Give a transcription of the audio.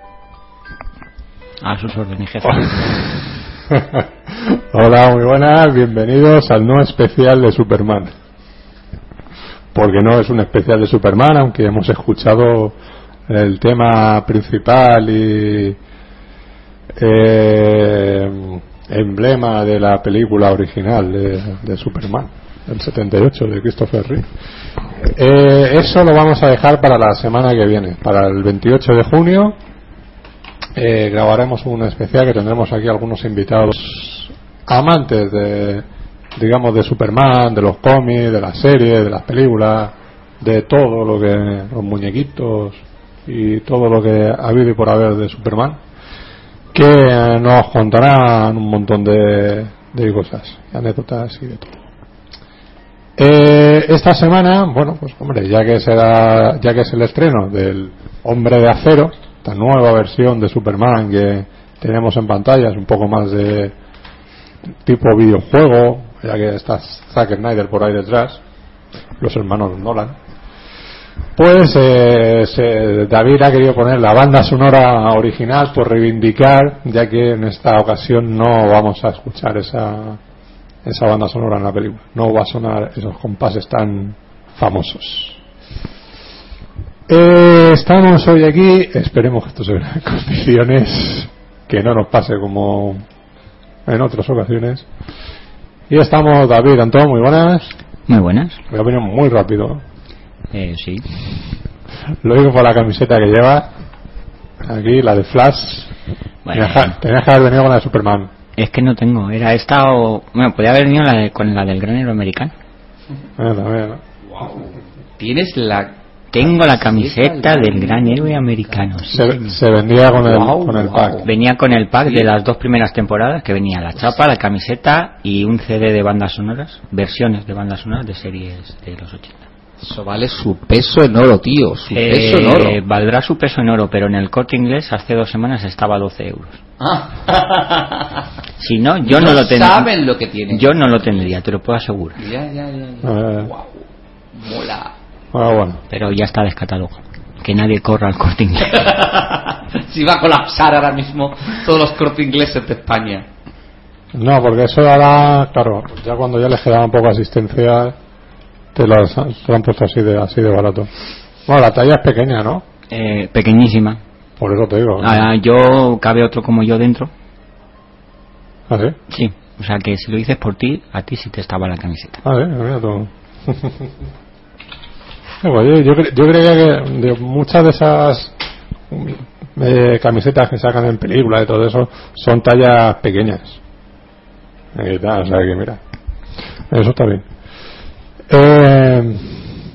A sus órdenes, jefe. Oh. Hola, muy buenas, bienvenidos al no especial de Superman. Porque no es un especial de Superman, aunque hemos escuchado el tema principal y eh, emblema de la película original de, de Superman, del 78, de Christopher Reeve. Eh, eso lo vamos a dejar para la semana que viene, para el 28 de junio. Eh, grabaremos un especial que tendremos aquí algunos invitados amantes de, digamos, de Superman, de los cómics, de las series, de las películas, de todo lo que, los muñequitos y todo lo que ha habido y por haber de Superman, que nos contarán un montón de, de cosas, anécdotas y de todo. Eh, esta semana, bueno, pues hombre, ya que será, ya que es el estreno del Hombre de Acero, esta nueva versión de Superman que tenemos en pantalla, es un poco más de tipo videojuego, ya que está Zack Snyder por ahí detrás, los hermanos Nolan. Pues eh, se- David ha querido poner la banda sonora original por reivindicar, ya que en esta ocasión no vamos a escuchar esa, esa banda sonora en la película. No va a sonar esos compases tan famosos. Eh, estamos hoy aquí, esperemos que esto se vea en condiciones, que no nos pase como en otras ocasiones. Y estamos David, Antón, muy buenas. Muy buenas. Me ha venido muy rápido. Eh, sí. Lo digo por la camiseta que lleva. Aquí, la de Flash. Bueno, Tenías que- tenías que haber venido con la de Superman. es que no tengo. Era esta o. Bueno, podía haber venido la de- con la del granero americano. Eh, también, ¿no? Tienes la. Tengo la camiseta del gran héroe americano. sí, se, señor. se vendía con el, Guau, con el guau. pack. Venía con el pack de las dos primeras temporadas, que venía la chapa, la camiseta y un CD de bandas sonoras, versiones de bandas sonoras de series de los 80. Eso vale su peso en oro, tío. Su peso en Eh, oro. valdrá su peso en oro, pero en el corte inglés hace dos semanas estaba a 12 euros. Ah. Si no, yo no, lo tendría. saben lo que tienen. Yo no lo tendría, te lo puedo asegurar. Ya, ya, ya. ya. Eh, Guau. Mola. bueno, Ah, bueno. Pero ya está descatalogado. Que nadie corra al corte inglés. si va a colapsar ahora mismo todos los cortes ingleses de España. No, porque eso ahora, claro, ya cuando ya les quedaban poca asistencia, te las han- te lo han puesto así de, así de barato. Bueno, la talla es pequeña, ¿no? Eh, pequeñísima. Por eso te digo. Ah, yo, cabe otro como yo dentro. ¿Ah, sí? Sí. O sea que si lo dices por ti, a ti sí te estaba la camiseta. Ah, sí, mira tú. Eh, pues yo, yo, cre- yo creía que de muchas de esas mm, eh, camisetas que sacan en películas y todo eso son tallas pequeñas. Ahí está, o sea que mira. Eso está bien. Eh,